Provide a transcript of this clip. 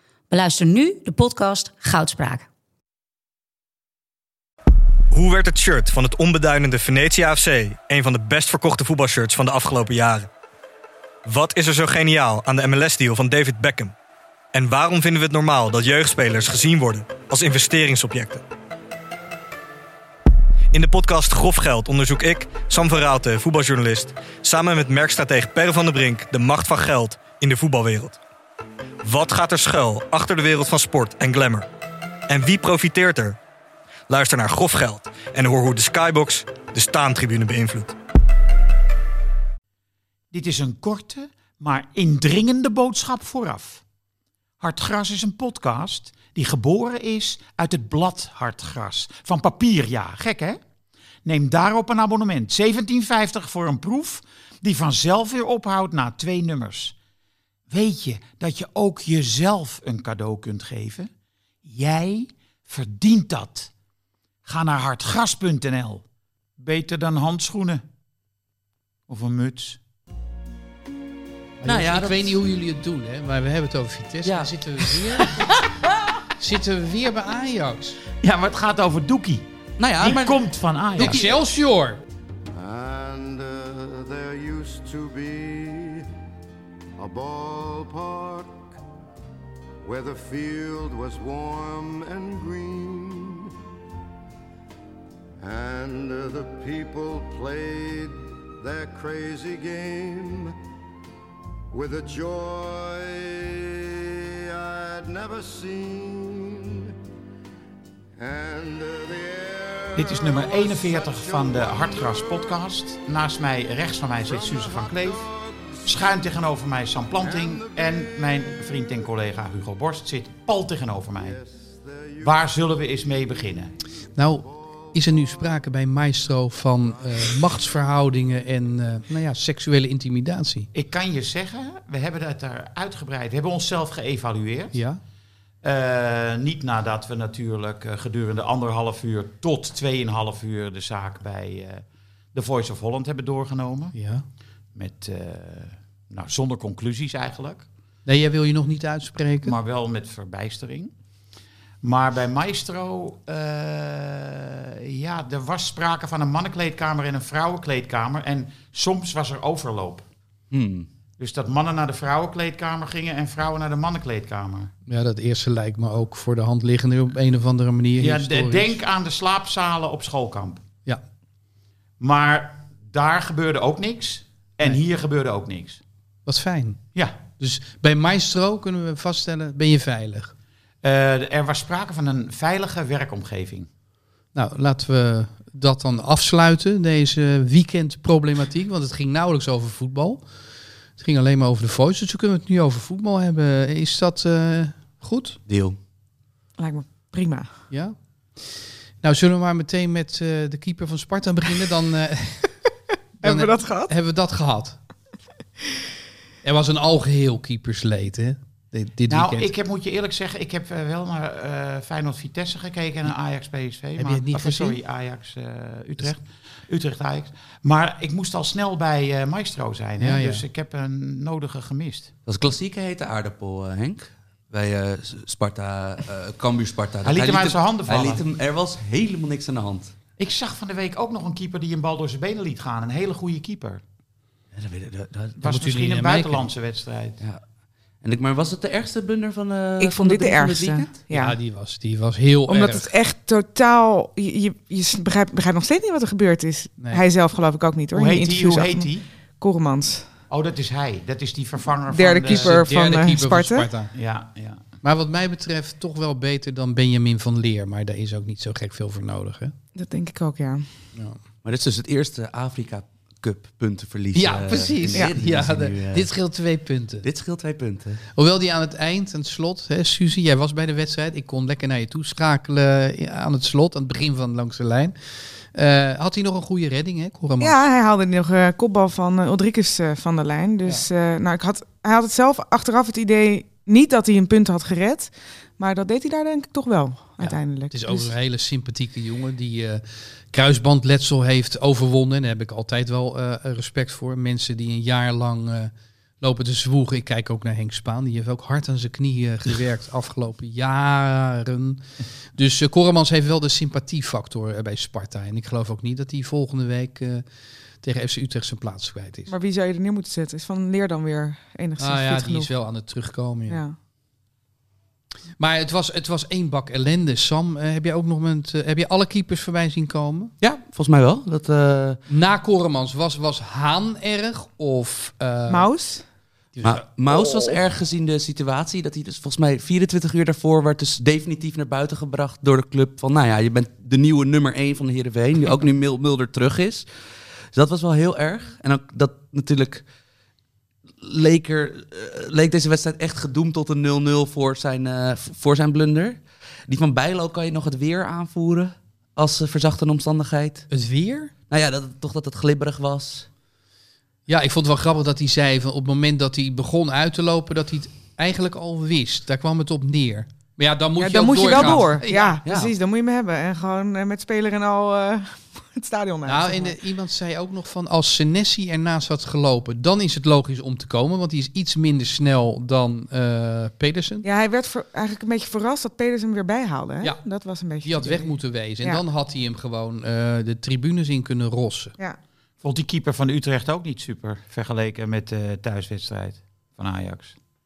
Beluister nu de podcast Goudspraak. Hoe werd het shirt van het onbeduidende Venetia FC een van de best verkochte voetbalshirts van de afgelopen jaren? Wat is er zo geniaal aan de MLS-deal van David Beckham? En waarom vinden we het normaal dat jeugdspelers gezien worden als investeringsobjecten? In de podcast Grof Geld onderzoek ik, Sam van Raalte, voetbaljournalist, samen met merkstratege Per van der Brink de macht van geld in de voetbalwereld. Wat gaat er schuil achter de wereld van sport en glamour? En wie profiteert er? Luister naar Grof Geld en hoor hoe de Skybox de staantribune beïnvloedt. Dit is een korte, maar indringende boodschap vooraf. Hartgras is een podcast die geboren is uit het blad Hartgras. Van papier, ja. Gek, hè? Neem daarop een abonnement. 17,50 voor een proef die vanzelf weer ophoudt na twee nummers. Weet je dat je ook jezelf een cadeau kunt geven? Jij verdient dat. Ga naar hartgras.nl. Beter dan handschoenen. Of een muts. Nou Nou ja, ja, ik dat- weet niet hoe jullie het doen, hè, maar we hebben het over Vitesse. Ja. Dan zitten we weer, zitten we weer bij Ajax. Ja, maar het gaat over Doekie. Nou ja, Die maar komt van Ajax. Excelsior! And uh, there used to be a ballpark where the field was warm and green. And uh, the people played their crazy game with a joy I'd never seen. And uh, the air Dit is nummer was 41 such a van de Hartgras podcast. Naast mij, rechts van mij, zit Suze van Kleef. Schuin tegenover mij Sam Planting. En mijn vriend en collega Hugo Borst zit pal tegenover mij. Waar zullen we eens mee beginnen? Nou, is er nu sprake bij Maestro van eh, machtsverhoudingen en eh, nou ja, seksuele intimidatie? Ik kan je zeggen, we hebben het daar uitgebreid. We hebben onszelf geëvalueerd. Ja? Eh, niet nadat we natuurlijk eh, gedurende anderhalf uur tot tweeënhalf uur de zaak bij eh, The Voice of Holland hebben doorgenomen. Ja. Met, eh, nou, zonder conclusies eigenlijk. Nee, jij wil je nog niet uitspreken? maar wel met verbijstering. Maar bij Maestro, eh, ja, er was sprake van een mannenkleedkamer en een vrouwenkleedkamer. En soms was er overloop. Dus dat mannen naar de vrouwenkleedkamer gingen en vrouwen naar de mannenkleedkamer. Ja, dat eerste lijkt me ook voor de hand liggende op een of andere manier. Ja, de- historisch. denk aan de slaapzalen op schoolkamp. Ja. Maar daar gebeurde ook niks. En hier gebeurde ook niks. Wat fijn. Ja, Dus bij Maestro kunnen we vaststellen, ben je veilig? eh, er was sprake van een veilige werkomgeving. Nou, laten we dat dan afsluiten, deze weekendproblematiek. Want het ging nauwelijks over voetbal. Het ging alleen maar over de voice. Dus we kunnen we het nu over voetbal hebben. Is dat eh, goed? Deal. Lijkt me prima. Ja. Nou, zullen we maar meteen met eh, de keeper van Sparta beginnen? Dan, eh, dan Hebben we dat gehad? hebben we dat gehad. Er was een algeheel keepersleed, hè? Dit, dit Nou, weekend. ik heb, moet je eerlijk zeggen, ik heb eh, wel naar eh Feyenoord-Vitesse gekeken en naar Ajax-PSV. je het niet eh, gezien? Sorry, eh, Ajax-Utrecht. Utrecht-Ajax. Maar ik moest al snel bij eh, Maestro zijn, hè? Ja, ja. dus ik heb een nodige gemist. Dat is klassieke hete aardappel, eh, Henk. Bij eh, S- Sparta, eh Cambuur Sparta. Hij liet hem uit zijn handen hij vallen. liet hem, er was helemaal niks aan de hand. Ik zag van de week ook nog een keeper die een bal door zijn benen liet gaan. Een hele goede keeper. Ja, dat weet ik, dat- dat- Het moeten was misschien jullie een naar mij buitenlandse wedstrijd. ja. En ik, maar was het de ergste blunder van eh, ik van vond dit de van ergste. weekend? ja. ja. die was, die was heel Omdat erg. het echt totaal... Je, je, je s- begrijpt, begrijpt nog steeds niet wat er gebeurd is. Nee. Hij zelf geloof ik ook niet hoor. Hoe In heet die? interviews Hoe achter heet me. die? Koeremans. Oh, dat is hij. Dat is die vervanger Derde van de- keeper. De derde van, eh, keeper van Sparta. Sparta. Ja, ja. Maar wat mij betreft toch wel beter dan Benjamin van Leer. Maar daar is ook niet zo gek veel voor nodig, hè? Dat denk ik ook, ja. Maar dit is dus het eerste Afrika Cup puntenverlies. eh, in de Ja, Eredivisie ja, de- nu, eh. dit scheelt twee punten. dit scheelt twee punten. Hoewel die aan het eind, aan het slot, hè, Suzy, jij was bij de wedstrijd. Ik kon lekker naar je toe schakelen eh, aan het slot, aan het begin van langs de lijn. Eh, had hij nog een goede redding, hè, Koraman? Ja, hij haalde nog eh kopbal van eh Ulrikus eh, van de lijn. Dus eh, nou, ik had, hij had het zelf achteraf het idee Niet dat hij een punt had gered, maar dat deed hij daar denk ik toch wel uiteindelijk. Het is Dus- overigens een hele sympathieke jongen die eh, kruisbandletsel heeft overwonnen. En daar heb ik altijd wel eh, respect voor. Mensen die een jaar lang eh, lopen te zwoegen. Ik kijk ook naar Henk Spaan. Die heeft ook hard aan zijn knieën gewerkt afgelopen jaren. Dus eh Koremans heeft wel de sympathiefactor eh, bij Sparta. En ik geloof ook niet dat hij volgende week eh, tegen FC Utrecht zijn plaats kwijt is. Maar wie zou je er neer moeten zetten? Is Van Leer dan weer enigszins Ah ja, fit die genoeg? is wel aan het terugkomen. ja. ja. Maar het was, het was één bak ellende. Sam, eh, heb jij ook nog met, eh, heb je alle keepers voorbij zien komen? Ja, volgens mij wel. Dat, eh, Na Koremans was, was Haan erg of... eh, Maus? die was- Maar Maus was erg gezien de situatie dat hij dus volgens mij 24 uur daarvoor werd dus definitief naar buiten gebracht door de club. Van nou ja, je bent de nieuwe nummer 1 van de Heerenveen, nu ook nu Mil- Mulder terug is. Dus dat was wel heel erg. En ook dat natuurlijk leek, er, eh, leek deze wedstrijd echt gedoemd tot een 0-0 voor zijn, eh, v- voor zijn blunder. Die van Bijlo kan je nog het weer aanvoeren als eh, verzachte omstandigheid. Het weer? Nou ja, dat, het- toch dat het glibberig was. Ja, ik vond het wel grappig dat hij zei van op het moment dat hij begon uit te lopen, dat hij het eigenlijk al wist. Daar kwam het op neer. Maar ja, dan moet, ja, je, dan ook moet je wel doorgaan. Eh, door. Ja, ja. precies. Dan moet je me hebben. En gewoon eh, met speler en al eh, het stadion uit. Nou, zeg en maar. eh, iemand zei ook nog van als Senesi ernaast had gelopen, dan is het logisch om te komen, want die is iets minder snel dan eh, Pedersen. Ja, hij werd ver- eigenlijk een beetje verrast dat Pedersen hem weer bijhaalde. Hè? Ja. Dat was een beetje... Die had de weg idee. moeten wezen. En Ja. dan had hij hem gewoon eh, de tribunes in kunnen rossen. Ja. Vond die keeper van Utrecht ook niet super vergeleken met de thuiswedstrijd van Ajax?